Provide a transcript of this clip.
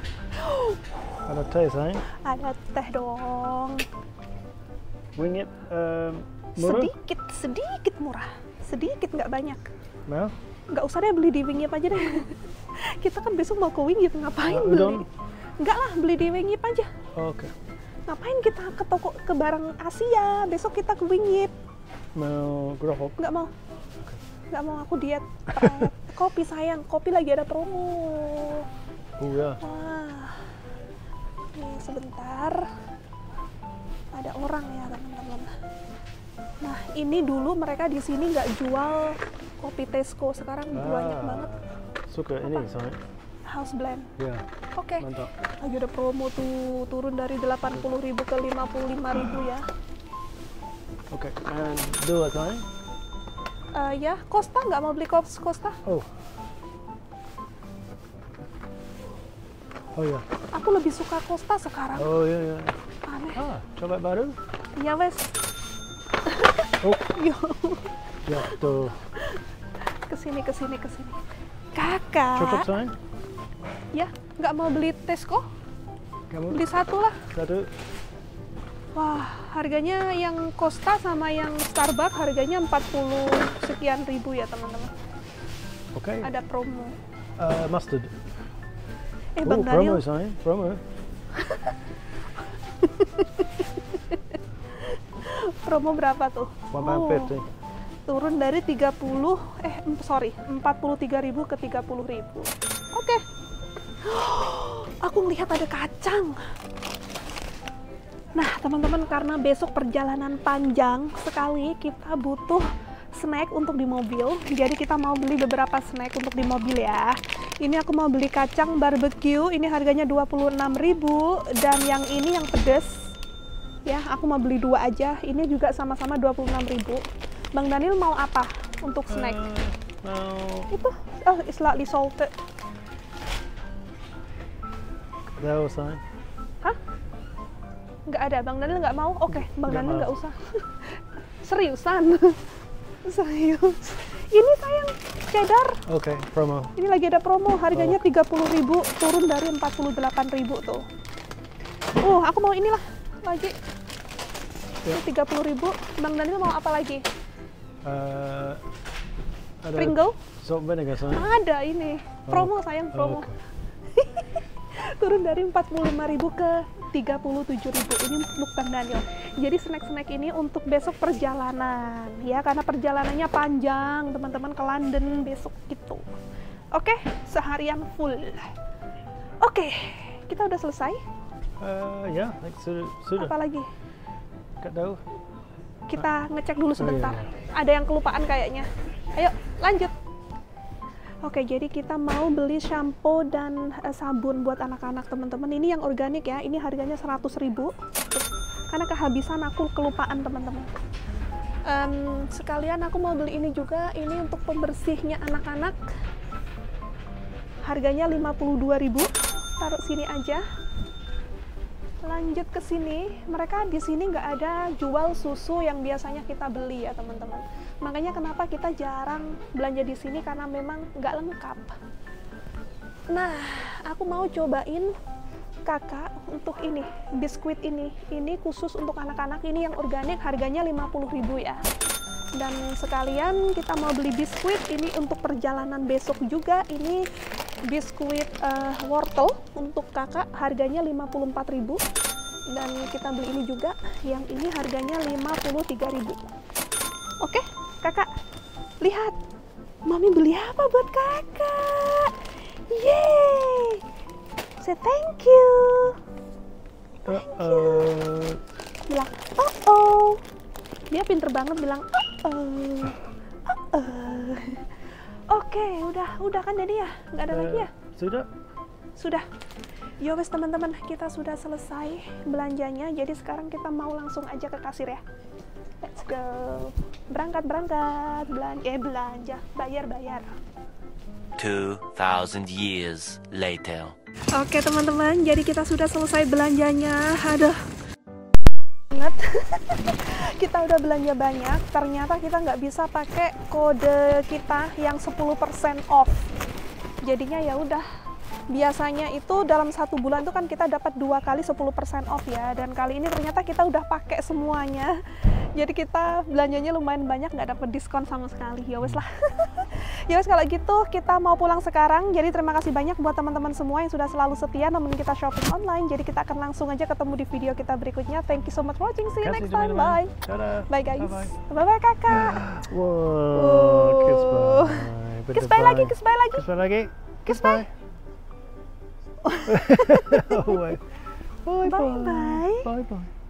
Ada teh sayang. Ada teh dong. Wing it. Um, murah. Sedikit, sedikit murah. Sedikit nggak banyak. Mau? Nggak usah deh beli di Wingip aja deh. kita kan besok mau ke Wingip, ngapain Uh, beli? Nggak lah, beli di Wingip aja. Oke. Ngapain kita ke toko ke barang Asia? Besok kita ke Wingip. Mau gerobak? Nggak mau. Nggak mau aku diet. Kopi sayang, kopi lagi ada promo. Oh ya. Wah. Nih sebentar. Ada orang ya teman-teman. Nah ini dulu mereka di sini nggak jual kopi Tesco. Sekarang banyak Ah, banget Suka ini sayang. house blend. Ya. Oke. Mantap. Lagi ada promo tuh turun dari 80.000 ke 55.000 ya. Oke. And dua sayang. Eh, ya, Costa nggak mau beli Cos- Costa? Oh. Oh ya. Aku lebih suka Costa sekarang. Oh ya ya. Aneh. Ah, coklat baru. Ya wes. Oh, Yo, jatuh. ke sini ke sini ke sini. Kakak. Cukup sayang? Ya, nggak mau beli Tesco? Kamu? Beli satu lah. Satu. Wah, harganya yang Costa sama yang Starbucks harganya 40 sekian ribu ya teman-teman. Oke. Ada promo. Uh, mustard. Eh Oh, Bang promo Daniel, sayang. Promo. promo berapa tuh? One pound Oh, fifty. turun dari 30 eh sorry 43.000 ke 30.000. Oke. Aku ngelihat ada kacang. Nah, teman-teman karena besok perjalanan panjang sekali kita butuh snack untuk di mobil. Jadi kita mau beli beberapa snack untuk di mobil ya. Ini aku mau beli kacang barbecue, ini harganya 26.000 dan yang ini yang pedes. Ya, aku mau beli dua aja. Ini juga sama-sama 26.000. Bang Daniel mau apa untuk snack? Uh, mau Itu oh, slightly salted. sayang. Hah? Nggak ada, Bang Daniel nggak mau? Oke, Bang Nggak Daniel nggak usah. Seriusan? Serius? Ini sayang, cheddar. Oke, promo. Ini lagi ada promo, harganya Oh. 30.000 turun dari 48.000 tuh. Uh, aku mau inilah lagi. Ya. Ini 30.000. Bang Daniel mau apa lagi? Uh, ada Pringle? salt vinegar sayang. Ada ini. Promo sayang, promo. Oh, oke. turun dari 45.000 ke 37.000 ini untuk Bang Daniel. Jadi snack-snack ini untuk besok perjalanan ya karena perjalanannya panjang teman-teman ke London besok gitu. Oke, seharian full. Oke, kita udah selesai. Uh, ya, like, sudah, sudah. Apa lagi? Nggak tahu. Kita ngecek dulu Oh, iya, sebentar. iya. Ada yang kelupaan kayaknya. Ayo, lanjut. Oke, jadi kita mau beli shampoo dan eh, sabun buat anak-anak teman-teman. Ini yang organik ya. Ini harganya 100.000 Karena kehabisan aku kelupaan teman-teman. Em, sekalian aku mau beli ini juga. Ini untuk pembersihnya anak-anak. Harganya 52.000 Taruh sini aja. Lanjut ke sini, mereka di sini nggak ada jual susu yang biasanya kita beli ya teman-teman. Makanya kenapa kita jarang belanja di sini karena memang nggak lengkap. Nah, aku mau cobain kakak untuk ini, biskuit ini. Ini khusus untuk anak-anak, ini yang organik harganya 50.000 ya. Dan sekalian kita mau beli biskuit ini untuk perjalanan besok juga. Ini biskuit eh, wortel untuk kakak harganya 54.000 dan kita beli ini juga yang ini harganya 53.000 oke kakak. Lihat mami beli apa buat kakak? Yeay! Say thank you. Uh, uh, bilang oh oh dia pinter banget bilang oh oh oh oh oke udah udah kan jadi ya? Nggak ada lagi ya? Sudah? sudah. Yo wes teman-teman, kita sudah selesai belanjanya. Jadi sekarang kita mau langsung aja ke kasir ya. Let's go. Berangkat berangkat, belanja eh belanja, bayar bayar. 2,000 years later. Oke teman-teman, jadi kita sudah selesai belanjanya. Aduh. Banget. kita udah belanja banyak, ternyata kita nggak bisa pakai kode kita yang 10% off. Jadinya ya udah. Biasanya itu dalam satu bulan tuh kan kita dapat dua kali 10% off ya. Dan kali ini ternyata kita udah pakai semuanya. Jadi kita belanjanya lumayan banyak, nggak dapat diskon sama sekali. Ya wes lah. ya wes kalau gitu kita mau pulang sekarang. Jadi terima kasih banyak buat teman-teman semua yang sudah selalu setia nemenin kita shopping online. Jadi kita akan langsung aja ketemu di video kita berikutnya. Thank you so much for watching. See you Kasih next time. Bye. Dadah. Bye guys. Bye-bye. Bye bye kakak. Wow, kiss Oh. bye. Kiss bye lagi, kiss bye lagi. Kiss bye lagi. Kiss bye. Oh, wait. Bye Bye-bye. Bye bye.